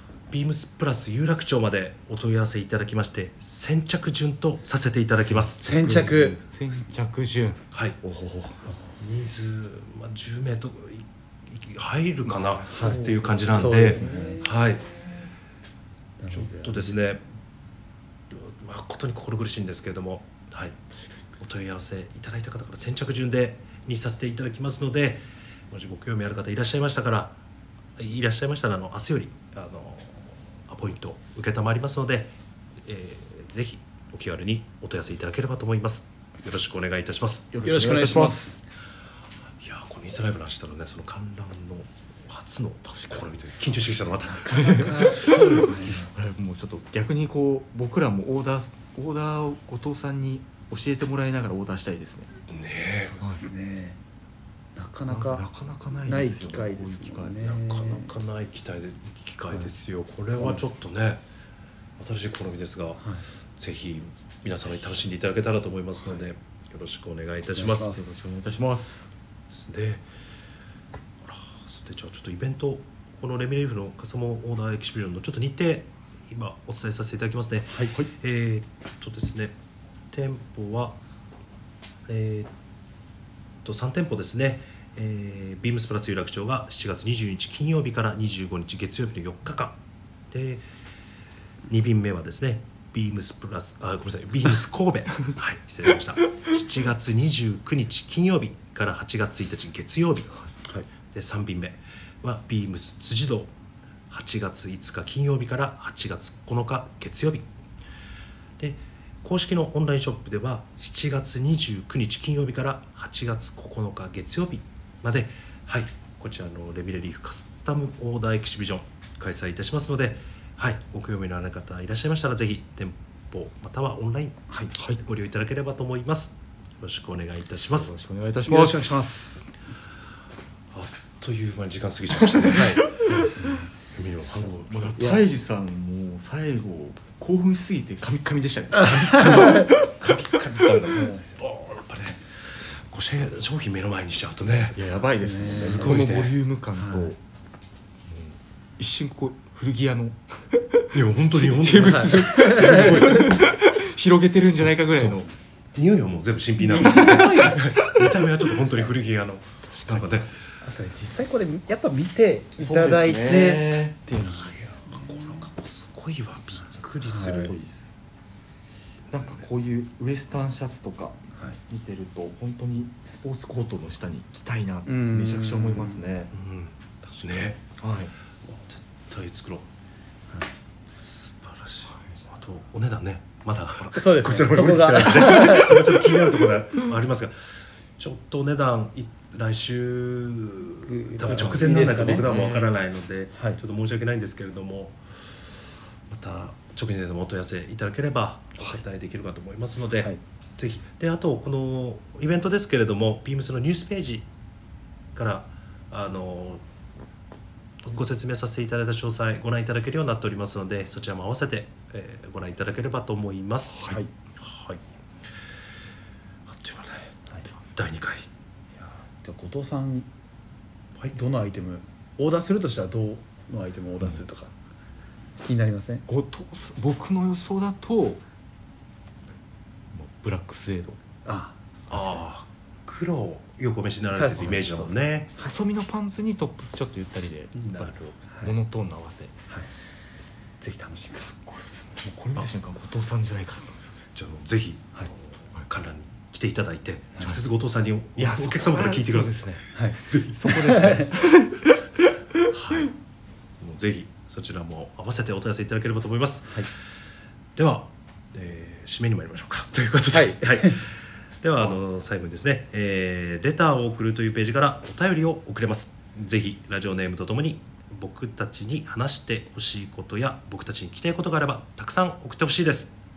ビームスプラス有楽町までお問い合わせいただきまして先着順とさせていただきます先着先着順はいおお人数、まあ、10名といい入るかな、っていう感じなんでそうですねはいちょっとですね誠に心苦しいんですけれどもはいお問い合わせいただいた方から先着順でにさせていただきますのでもしご興味ある方いらっしゃいましたからいらっしゃいましたらあの明日よりあのアポイント承りますので、えーぜひお気軽にお問い合わせいただければと思いますよろしくお願いいたしますよよろしくお願いしますいやーこのインスタライブの話したらねその観覧の初の試みという緊張してきたのまたもうちょっと逆にこう僕らもオーダーオーダーを後藤さんに教えてもらいながらオーダーしたいですねねですねなかななんかかなかなかないですよない機会ですこういう機も会んえねなかなかない機会で機会ですよ、これはちょっとね新しい試みですが、ぜひ皆様に楽しんでいただけたらと思いますので、よろしくお願いいたしますお願いよろしくお願いいたしますですねあらそれでじゃあちょっとイベントこのレミレーフのカサモンオーナーエキシビジョンのちょっと日程今お伝えさせていただきますねはいはいえー、っとですね店舗はえーっと3店舗ですね、えービームスプラス有楽町が7月22日金曜日から25日月曜日の4日間で2便目はですねビームスプラスあごめんなさいビームス神戸はい失礼しました7月29日金曜日から8月1日月曜日、はいで3便目はビームス辻堂8月5日金曜日から8月9日月曜日で公式のオンラインショップでは7月29日金曜日から8月9日月曜日まで、はい、こちらのレビレリーフカスタムオーダーエキシビジョン開催いたしますので、はい、ご興味のある方いらっしゃいましたらぜひ店舗またはオンライン、はいご利用いただければと思います。よろしくお願いいたしますよろ。しくお願いいたしよまろすしくお願いしますあっという間に時間過ぎちゃいましたね。はい。海の半分もうタイジさんもう最後興奮しすぎてカミカミでしたねおーやっぱね、こうし商品目の前にしちゃうとね。いややばいですねすごいねこのボリューム感と、うん一瞬こう古着屋のいや本当に本当に。広げてるんじゃないかぐらいの匂いはもう全部新品なんですけど、見た目はちょっと本当に古着屋のなんかね。あとね実際これやっぱ見ていただいて、そうですねっていうのがこのカゴすごいわびっくりする。なんかこういうウエスタンシャツとかはい見てると本当にスポーツコートの下に着たいなってうんめちゃくちゃ思いますねうん。ね。はい絶対作ろう。素晴らしい。あとお値段ねまだ。そうですこねちらもそ降りこてきてがないんでそれはちょっと気になるところがありますがちょっとお値段い来週多分直前なんだかいいです僕かねらもわからないのではいちょっと申し訳ないんですけれどもまた直前でもお問い合わせいただければお答えできるかと思いますので、はいぜひであとこのイベントですけれども BEAMS のニュースページからあのご説明させていただいた詳細ご覧いただけるようになっておりますのでそちらも合わせて、えーご覧いただければと思います。はいいはい。あっという間だね。第二回。やでは後藤さんはい。どのアイテムオーダーするとしたらどのアイテムをオーダーするとか、気になりませんごと僕の予想だともうブラックスエードあああ、黒をよくお召しになられてるイメージだもんね。細身のパンツにトップスちょっとゆったりでなるほモノトーンの合わせぜひ楽しみこれこれ見た瞬間後藤さんじゃないかと思いますじゃあぜひはい、観覧に来ていただいて、直接後藤さんにおいやお客様から聞いてください。そうですねはい、そこですねもうぜひそちらも合わせてお問い合わせいただければと思います。では、えー締めに参りましょうか。と いうことで、はい。 ではあの最後にですね、えーレターを送るというページからお便りを送れます。ぜひラジオネームとともに僕たちに話してほしいことや僕たちに聞きたいことがあればたくさん送ってほしいです。